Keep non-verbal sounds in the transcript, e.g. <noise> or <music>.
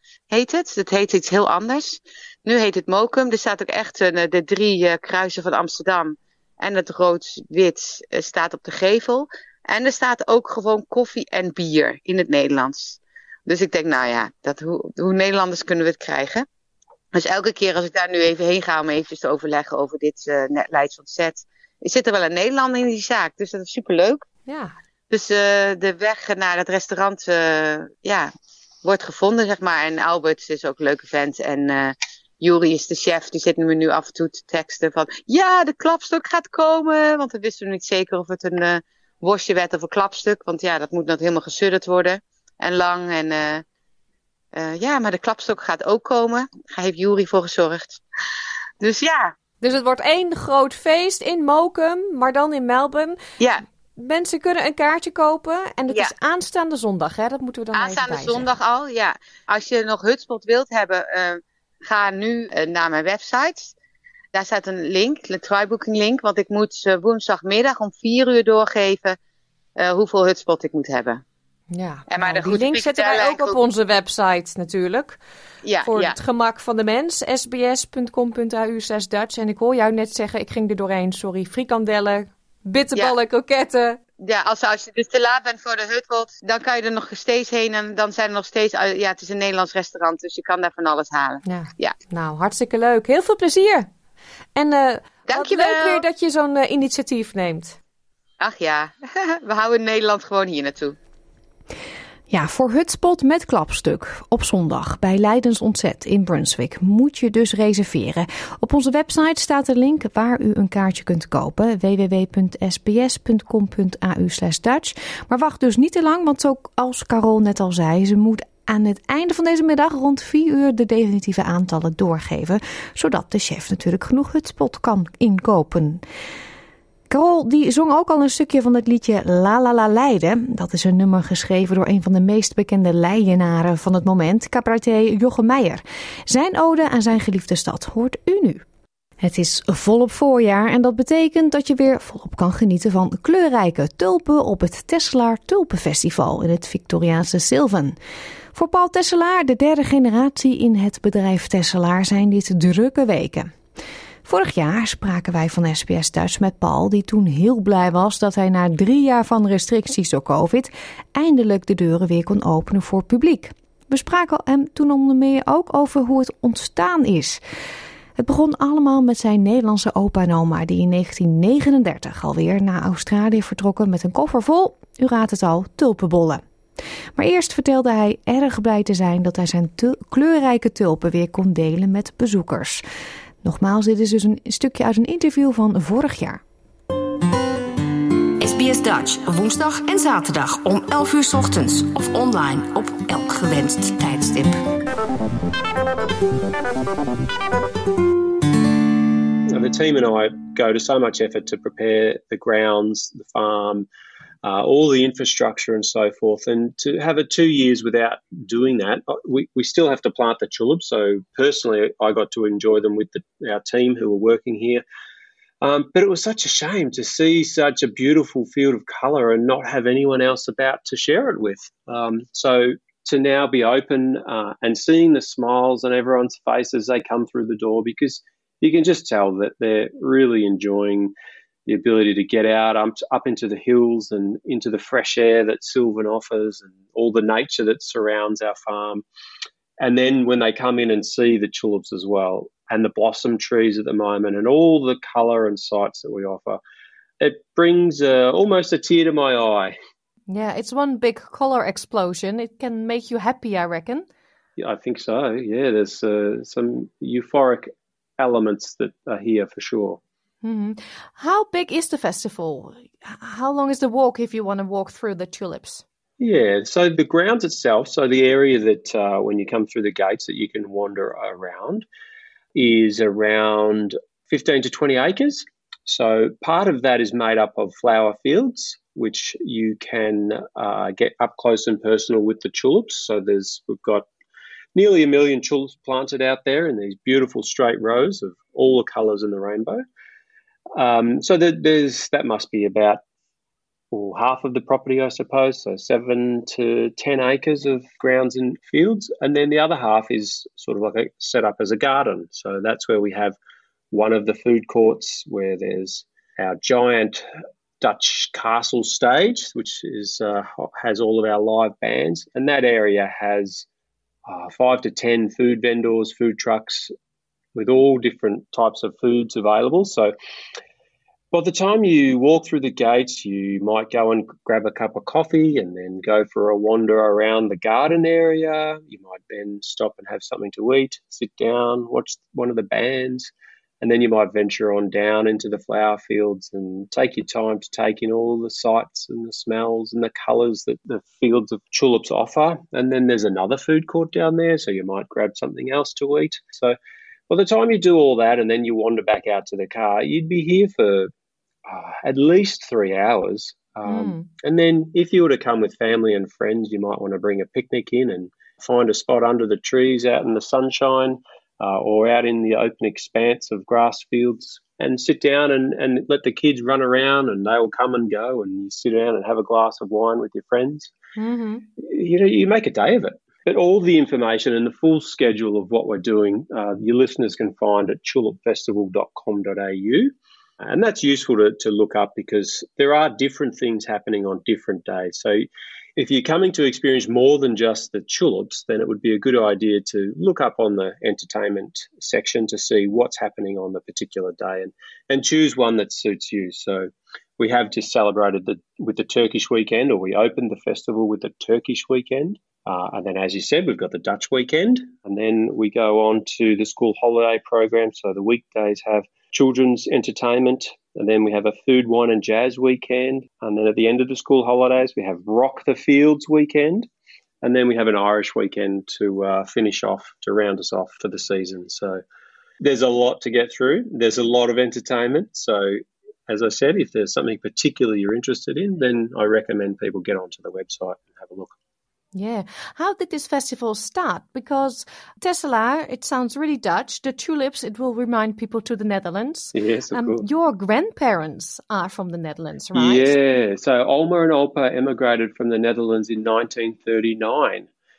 heet het. Het heet iets heel anders. Nu heet het Mokum. Er staat ook echt uh, de drie uh, kruisen van Amsterdam. En het rood-wit uh, staat op de gevel. En er staat ook gewoon koffie en bier in het Nederlands. Dus ik denk, nou ja, dat, hoe, hoe Nederlanders kunnen we het krijgen? Dus elke keer als ik daar nu even heen ga om even te overleggen over dit uh, Leids ontzet, zit er wel een Nederlander in die zaak. Dus dat is superleuk. Ja. Dus uh, de weg naar het restaurant uh, ja, wordt gevonden, zeg maar. En Albert is ook een leuke vent. En uh, Juri is de chef, die zit me nu af en toe te teksten van... Ja, de klapstok gaat komen! Want we wisten niet zeker of het een worstje werd of een klapstuk. Want ja, dat moet nog helemaal gesudderd worden. En lang. En uh, uh, ja, maar de klapstok gaat ook komen. Daar heeft Jury voor gezorgd. Dus ja. Dus het wordt één groot feest in Mokum, maar dan in Melbourne. Ja. Mensen kunnen een kaartje kopen en ja. is aanstaande zondag, hè? Dat moeten we dan aanstaande zondag al, ja. Als je nog hutspot wilt hebben, uh, ga nu naar mijn website. Daar staat een link, een trybooking link. Want ik moet uh, woensdagmiddag om vier uur doorgeven hoeveel hutspot ik moet hebben. Ja, en maar nou, de die link zetten wij ook op onze website natuurlijk. Ja, voor ja. het gemak van de mens. sbs.com.au slash Dutch. En ik hoor jou net zeggen, ik ging er doorheen. Sorry, frikandellen, bitterballen, ja. kroketten. Ja, als, als je dus te laat bent voor de hutpot, dan kan je er nog steeds heen. En dan zijn er nog steeds, ja, het is een Nederlands restaurant, dus je kan daar van alles halen. Ja. ja. Nou, hartstikke leuk. Heel veel plezier. En uh, Dankjewel. leuk weer dat je zo'n uh, initiatief neemt. Ach ja, <laughs> we houden Nederland gewoon hier naartoe. Ja, voor Hutspot met klapstuk op zondag bij Leidens Ontzet in Brunswick moet je dus reserveren. Op onze website staat een link waar u een kaartje kunt kopen: www.sbs.com.au Dutch. Maar wacht dus niet te lang, want zoals Carol net al zei, ze moet aan het einde van deze middag rond 4 uur de definitieve aantallen doorgeven, zodat de chef natuurlijk genoeg Hutspot kan inkopen. Carol die zong ook al een stukje van het liedje La La La Leiden. Dat is een nummer geschreven door een van de meest bekende Leidenaren van het moment, cabaretier Jochem. Zijn ode aan zijn geliefde stad hoort u nu. Het is volop voorjaar en dat betekent dat je weer volop kan genieten van kleurrijke tulpen op het Tesselaar Tulpenfestival in het Victoriaanse Sylvan. Voor Paul Tesselaar, de derde generatie in het bedrijf Tesselaar, zijn dit drukke weken. Vorig jaar spraken wij van SBS Duits met Paul, die toen heel blij was dat hij na drie jaar van restricties door COVID eindelijk de deuren weer kon openen voor publiek. We spraken hem toen onder meer ook over hoe het ontstaan is. Het begon allemaal met zijn Nederlandse opa en oma, die in 1939 alweer naar Australië vertrokken met een koffer vol, u raadt het al, tulpenbollen. Maar eerst vertelde hij erg blij te zijn dat hij zijn kleurrijke tulpen weer kon delen met bezoekers. Nogmaals, dit is dus een stukje uit een interview van vorig jaar. SBS Dutch, woensdag en zaterdag om 11 uur ochtends of online op elk gewenst tijdstip. The team and I go to so much effort to prepare the grounds, the farm, uh, all the infrastructure and so forth. And to have it two years without doing that, uh, we, we still have to plant the tulips. So personally, I got to enjoy them with the, our team who were working here. Um, but it was such a shame to see such a beautiful field of colour and not have anyone else about to share it with. Um, so to now be open uh, and seeing the smiles on everyone's face as they come through the door because you can just tell that they're really enjoying the ability to get out up, up into the hills and into the fresh air that Sylvan offers and all the nature that surrounds our farm. And then when they come in and see the tulips as well, and the blossom trees at the moment, and all the colour and sights that we offer, it brings uh, almost a tear to my eye. Yeah, it's one big color explosion. It can make you happy, I reckon. Yeah, I think so. Yeah, there's uh, some euphoric elements that are here for sure. Mm-hmm. How big is the festival? How long is the walk if you want to walk through the tulips? Yeah, so the grounds itself, so the area that uh, when you come through the gates that you can wander around, is around 15 to 20 acres. So part of that is made up of flower fields, which you can uh, get up close and personal with the tulips. So there's we've got nearly a million tulips planted out there in these beautiful straight rows of all the colours in the rainbow. Um, so there's that must be about or half of the property, I suppose, so seven to 10 acres of grounds and fields. And then the other half is sort of like a, set up as a garden. So that's where we have one of the food courts where there's our giant Dutch castle stage, which is uh, has all of our live bands. And that area has uh, five to 10 food vendors, food trucks with all different types of foods available. So by the time you walk through the gates, you might go and grab a cup of coffee and then go for a wander around the garden area. You might then stop and have something to eat, sit down, watch one of the bands, and then you might venture on down into the flower fields and take your time to take in all the sights and the smells and the colours that the fields of tulips offer. And then there's another food court down there, so you might grab something else to eat. So by the time you do all that and then you wander back out to the car, you'd be here for uh, at least three hours. Um, mm. And then if you were to come with family and friends, you might want to bring a picnic in and find a spot under the trees out in the sunshine uh, or out in the open expanse of grass fields and sit down and, and let the kids run around and they'll come and go and you sit down and have a glass of wine with your friends. Mm-hmm. You know, you make a day of it. But all the information and the full schedule of what we're doing, uh, your listeners can find at tulipfestival.com.au. And that's useful to, to look up because there are different things happening on different days. So if you're coming to experience more than just the tulips, then it would be a good idea to look up on the entertainment section to see what's happening on the particular day and, and choose one that suits you. So we have just celebrated the, with the Turkish weekend, or we opened the festival with the Turkish weekend. Uh, and then, as you said, we've got the Dutch weekend. And then we go on to the school holiday program. So the weekdays have children's entertainment. And then we have a food, wine, and jazz weekend. And then at the end of the school holidays, we have Rock the Fields weekend. And then we have an Irish weekend to uh, finish off, to round us off for the season. So there's a lot to get through. There's a lot of entertainment. So, as I said, if there's something particular you're interested in, then I recommend people get onto the website and have a look. Yeah. How did this festival start? Because Tesla, it sounds really Dutch. The tulips, it will remind people to the Netherlands. Yes, of um, course. Your grandparents are from the Netherlands, right? Yeah. So Olma and Olpa emigrated from the Netherlands in 1939.